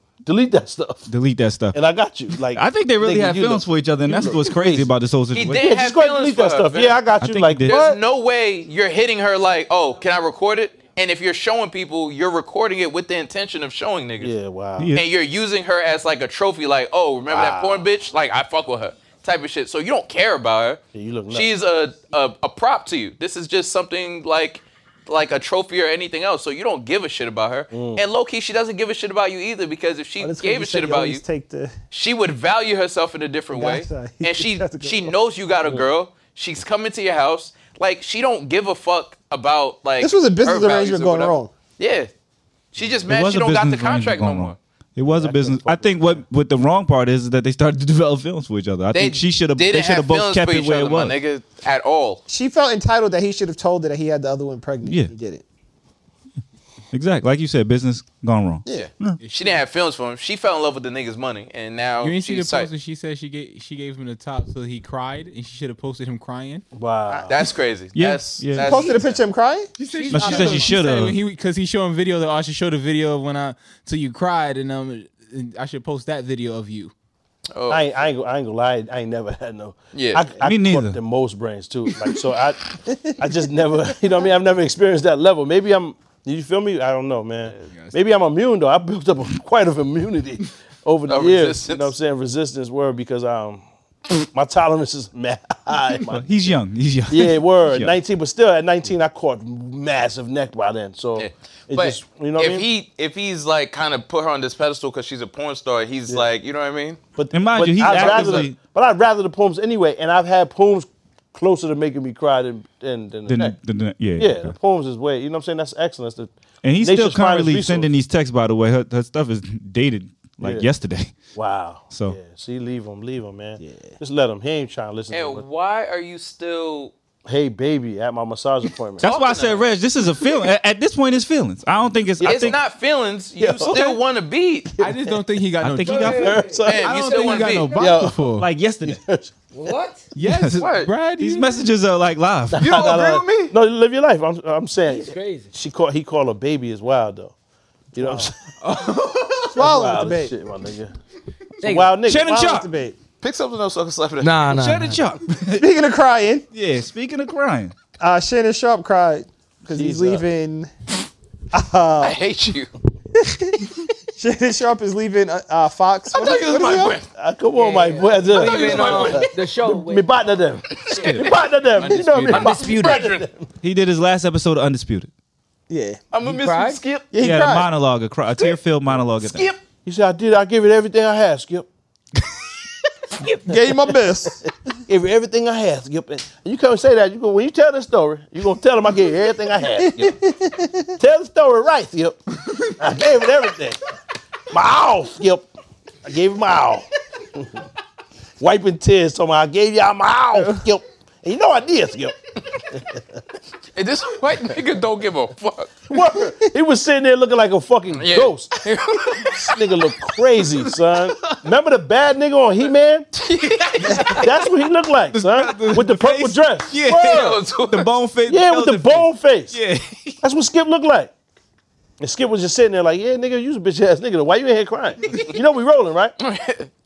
Delete that stuff. delete that stuff. And I got you. Like I think they really nigga, have you feelings look- for each other, and that's what's crazy about this whole situation. did. Yeah, Have just go ahead and feelings delete for that her, stuff. man. Yeah, I got I you. think like he did. There's what? no way you're hitting her like, oh, can I record it? And if you're showing people, you're recording it with the intention of showing niggas. Yeah, wow. Yeah. And you're using her as like a trophy, like, oh, remember that porn bitch? Like, I fuck with her. Type of shit. So you don't care about her. Yeah, you look nuts. She's a, a a prop to you. This is just something like like a trophy or anything else. So you don't give a shit about her. Mm. And low key, she doesn't give a shit about you either because if she Oh, But it's 'cause gave you a said shit about always you, Take the. she would value herself in a different way. Gotcha. And she That's a good she one. knows you got a girl. She's coming to your house. Like she don't give a fuck about like This was a business her values arrangement or going whatever. wrong. Yeah, she just It mad was she a don't got the business arrangement contract no going more. on. It was a business. I think what what the wrong part is, is that they started to develop feelings for each other. I They think she should have. didn't They should have both feelings kept for it each where other, it was. my nigga, at all. She felt entitled that he should have told her that he had the other one pregnant. Yeah. He didn't. Exactly, like you said, business gone wrong. Yeah. She didn't have feelings for him. She fell in love with the nigga's money, and now You ain't see the she's post tight. when she said she gave she gave him the top so he cried, and she should have posted him crying. Wow. That's crazy. Yeah, That's, yeah. that's Posted a picture of him crying? No, she said she should have. because he showing video that oh, I should show the video of when I till you cried, and um, and I should post that video of you. Oh, I ain't, I, ain't, go- I ain't gonna lie. I ain't never had no. Yeah. I, I Me neither. fucked the most brains too. Like so, I, I just never. You know what I mean? I've never experienced that level. Maybe I'm. You feel me? I don't know, man. Maybe I'm immune though. I built up a, quite of immunity over the Of years. You resistance. know what I'm saying? Resistance word because um, my tolerance is mad high. My- He's young. He's young. yeah, word. Yeah. 19, but still at 19, I caught massive neck by then. So, Yeah. it But just, you know what if I mean? he if he's like kind of put her on this pedestal because she's a porn star, he's like, you know what I mean? But And mind but you, he's I'd Rather actively- the, but I'd rather the poems anyway, and I've had poems closer to making me cry than than, than the Then- neck. then- then- yeah. yeah, okay. the poems is way. You know what I'm saying? That's excellence. The And he's still nation's finest currently resource. sending these texts. By the way, her, her stuff is dated like Yeah. yesterday. Wow. So- yeah, see, leave him, leave him, man. Yeah. Just let him. He ain't trying to listen. to And oh. him. why are you still Hey, baby, at my massage appointment. That's why I Talking to said, her. Reg, this is a feeling. At, at this point, it's feelings. I don't think it's. I it's think, not feelings. You Yeah, still okay. want to beat. I just don't think he got. I no think he job. got feelings. So- Damn, I you don't still think he want to got beat. no Yo. box before. Like yesterday. What? yes, What? Brad. These you- messages are like live. you don't Nah, nah, agree with me? No, live your life. I'm, I'm saying. He's crazy. She called. He called her baby is wild though. You know what I'm saying? Swallow Wild with the as babe. shit, my nigga. Nigga. Wild nigga. Shannon Wild Sharp. as the babe. Pick something else so I can slap it. Nah, nah. Shut nah. it up. Speaking of crying, yeah. Speaking of crying, uh, Shannon Sharp cried because he's Jesus. leaving. I hate you. Shannon Sharp is leaving uh, uh, Fox. I thought you was my friend. Ah, come on, my boy. you was my The show. Me with- partner them. Me partner them. You know me. Undisputed. he did his last episode of Undisputed. Yeah. I'm gonna miss you, cried? Skip. Yeah, He, he had a cried. monologue, a, cry, a tear-filled monologue. at that. Skip. He said, I did. I gave it everything I had, Skip. Gave him my best. Gave it everything I had, Skip. And you come and say that. You go, when you tell this story, you going to tell them I gave you everything I had. Skip. tell the story right, Skip. I gave it everything. My all, Skip. I gave it my all. Wiping tears, talking about, I gave y'all my all, Skip. And you know I did, Skip. And this white nigga don't give a fuck. Word. He was sitting there looking like a fucking Yeah. ghost. this nigga look crazy, son. Remember the bad nigga on He Man? That's what he looked like, son. with the, purple dress. Yeah. Word. The bone face. Yeah, with the elder face. bald face. Yeah. That's what Skip looked like. And Skip was just sitting there like, yeah, nigga, you's a bitch ass nigga. Why you in here crying? you know we rolling, right?